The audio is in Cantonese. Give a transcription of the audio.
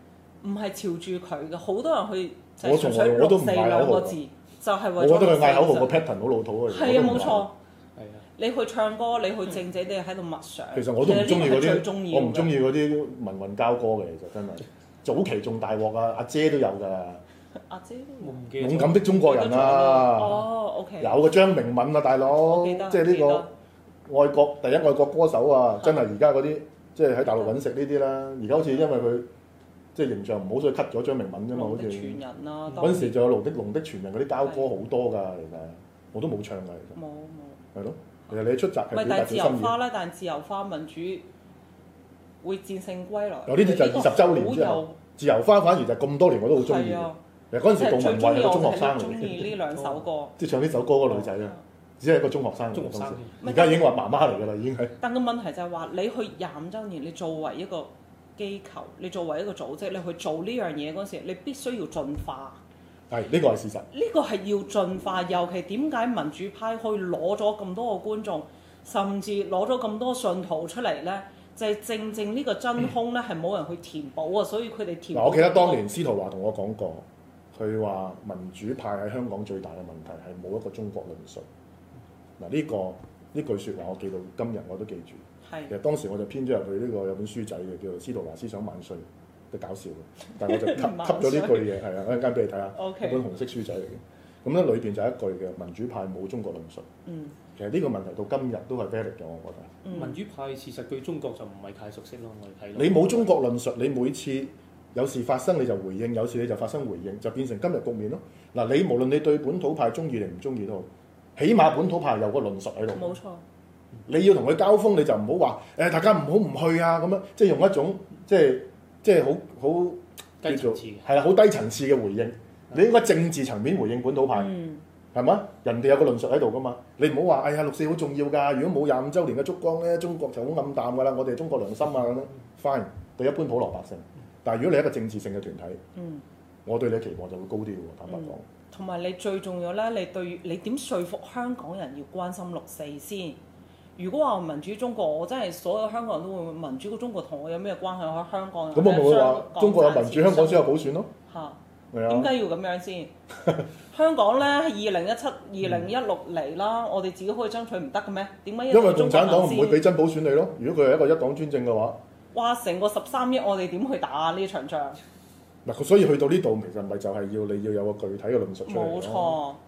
唔係朝住佢嘅，好多人去就我係純粹從來我六都唔四嗌口號啊兩個字，就係為我咗覺得佢嗌口六四號個就 pattern 好老土係啊。啊，我都唔冇嗌錯。係啊，你去唱歌，你去靜靜地喺度默想。其實我都唔中意其實呢個嗰係最中啲，意我唔中意。意嗰啲民運交歌嘅，其實真係。早期仲大鑊啊，阿姐都有㗎，阿姐都我唔記得咗。勇敢的中國人啊，哦，OK。有嘅張明敏啊，大佬，我記得，即係呢個。外國第一外國歌手啊，真係而家嗰啲即係喺大陸揾食呢啲啦。而家好似因為佢即係形象唔好，所以 cut 咗張明敏記得啫嘛，好龍似的傳人啊啦，嗰陣時時仲有龍的龍的傳人嗰啲交歌好多㗎，其實我都冇唱㗎，其冇冇，實係咯。其實你出集唔係係表達但係咗自由心意，花啦，但係自由花民主會戰勝歸來。有呢啲就係個20週年之後好有自由花反而就咁多年我都好中意係嘅。啊，其實嗰陣即時係杜最中意文慧係個我中學係生嚟中意嘅，呢兩首歌。即係唱呢首歌嗰個女仔啊，，只係一個中學生嚟中嘅學當生時。唔而係家已經話媽媽嚟㗎啦，已經係但個問題就係話，你去廿五週年，你作為一個機構，你作為一個組織，你去做呢樣嘢嗰陣時，你必須要進化。係呢個係事實。呢個係要進化，尤其點解民主派去攞咗咁多個觀眾，甚至攞咗咁多信徒出嚟呢？就係、正正呢個真空呢，係冇人去填補啊，所以佢哋填嗱，補。我記得當年司徒華同我講過，佢話民主派喺香港最大嘅問題係冇一個中國論述。嗱，呢個呢句説話我記到今日我都記住。係其實當時我就編咗入去呢個有本書仔嘅，叫做《司徒華思想萬歲》，都搞笑嘅。但係我就 吸萬吸歲咗呢句嘢，係啊，一陣間俾你睇下，一 OK，本紅色書仔嚟嘅。咁咧裏邊就有一句嘅民主派冇中國論述。嗯其實呢個問題到今日都係 valid 嘅，我覺得。嗯民，主派事實對中國就唔係太熟悉咯，我哋睇到你冇中國論述，你每次有事發生你就回應，有事你就發生回應，就變成今日局面咯。嗱，你無論你對本土派中意定唔中意都好，起碼本土派有個論述喺度。冇錯，你要同佢交鋒，你就唔好話誒，大家唔好唔去啊咁樣，即係用一種即係即係好好低叫層做次嘅係啦，好低層次嘅回應。你應該政治層面回應本土派。嗯，係嘛？人哋有個論述喺度噶嘛，你唔好話，哎呀六四好重要㗎，如果冇廿五週年嘅燭光咧，中國就好暗淡㗎啦，我哋中國良心啊咁樣。fine，對一般普羅百姓，但係如果你係一個政治性嘅團體，嗯，我對你期望就會高啲喎，坦白講。同埋你最重要呢，你對你點說服香港人要關心六四先？如果話民主中國，我真係所有香港人都會問民主嘅中國同我有咩關係？我喺香港有咁我咪會香話港中國有賺民主，錢香生港先有普選咯，嚇。係點啊。解要咁樣 先？香港咧，二零一七、二零一六嚟啦，我哋自己可以爭取唔得嘅咩？點解一定要因為共中產國黨黨唔會俾真普選你咯，如果佢係一個一黨專政嘅話，哇！成個十三億，我哋點去打啊呢場仗？嗱，所以去到呢度其實咪就係要你要有個具體嘅論述出嚟冇咯，